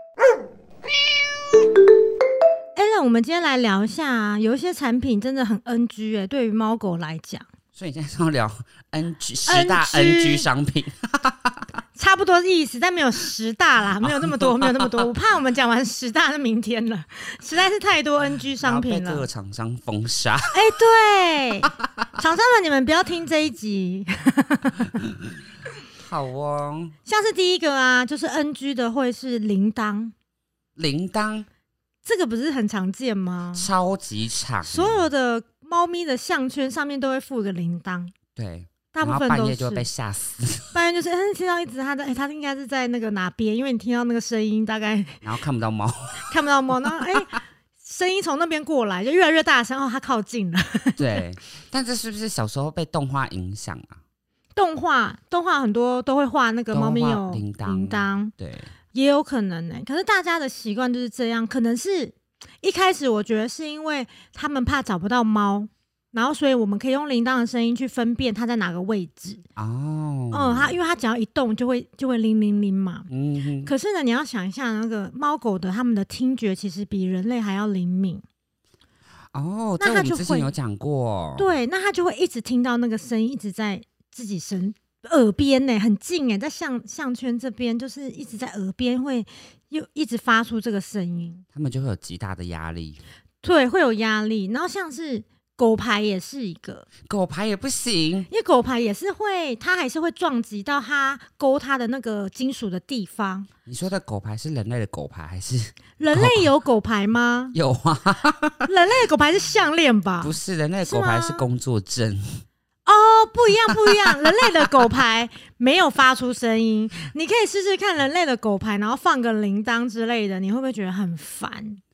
a l n 我们今天来聊一下、啊，有一些产品真的很 NG 哎、对于猫狗来讲，所以你现在是 要聊 NG 十大 NG 商品，差不多意思，但没有十大啦，没有那么多，没有那么多。我怕我们讲完十大，那明天了，实在是太多 NG 然后商被品各了个。厂商封杀。哎、对，厂商们，你们不要听这一集。好哦，像是第一个啊，就是 NG 的会是铃铛，铃铛这个不是很常见吗？超级长，所有的猫咪的项圈上面都会附一个铃铛，对，大部然后分半都夜是。就会被吓死， 半夜就是， 嗯，听到一直它的，哎、它应该是在那个哪边，因为你听到那个声音，大概 然后看不到猫，看不到猫，然后哎。声音从那边过来，就越来越大声。哦，它靠近了。对。但这是不是小时候被动画影响啊？动画动画很多都会画那个猫咪都画有铃铛铃铛，对，也有可能呢、可是大家的习惯就是这样，可能是一开始我觉得是因为他们怕找不到猫，然后所以我们可以用铃铛的声音去分辨它在哪个位置。哦，嗯，它因为它只要一动就会就会铃铃铃嘛。嗯哼，可是呢，你要想一下，那个猫狗的它们的听觉其实比人类还要灵敏，哦，那这它我们就之前会有讲过，，对，那它就会一直听到那个声音一直在自己身耳边呢、很近哎、在项项圈这边就是一直在耳边会又一直发出这个声音。他们就会有极大的压力。对，会有压力。然后像是狗牌也是一个，狗牌也不行，因为狗牌也是会，它还是会撞击到它勾它的那个金属的地方。你说的狗牌是人类的狗牌还是？人类有狗牌吗 有啊？人类的狗牌是项链吧？不是，人类的是狗牌吗是工作证。哦，不一样，不一样。人类的狗牌没有发出声音，你可以试试看人类的狗牌，然后放个铃铛之类的，你会不会觉得很烦？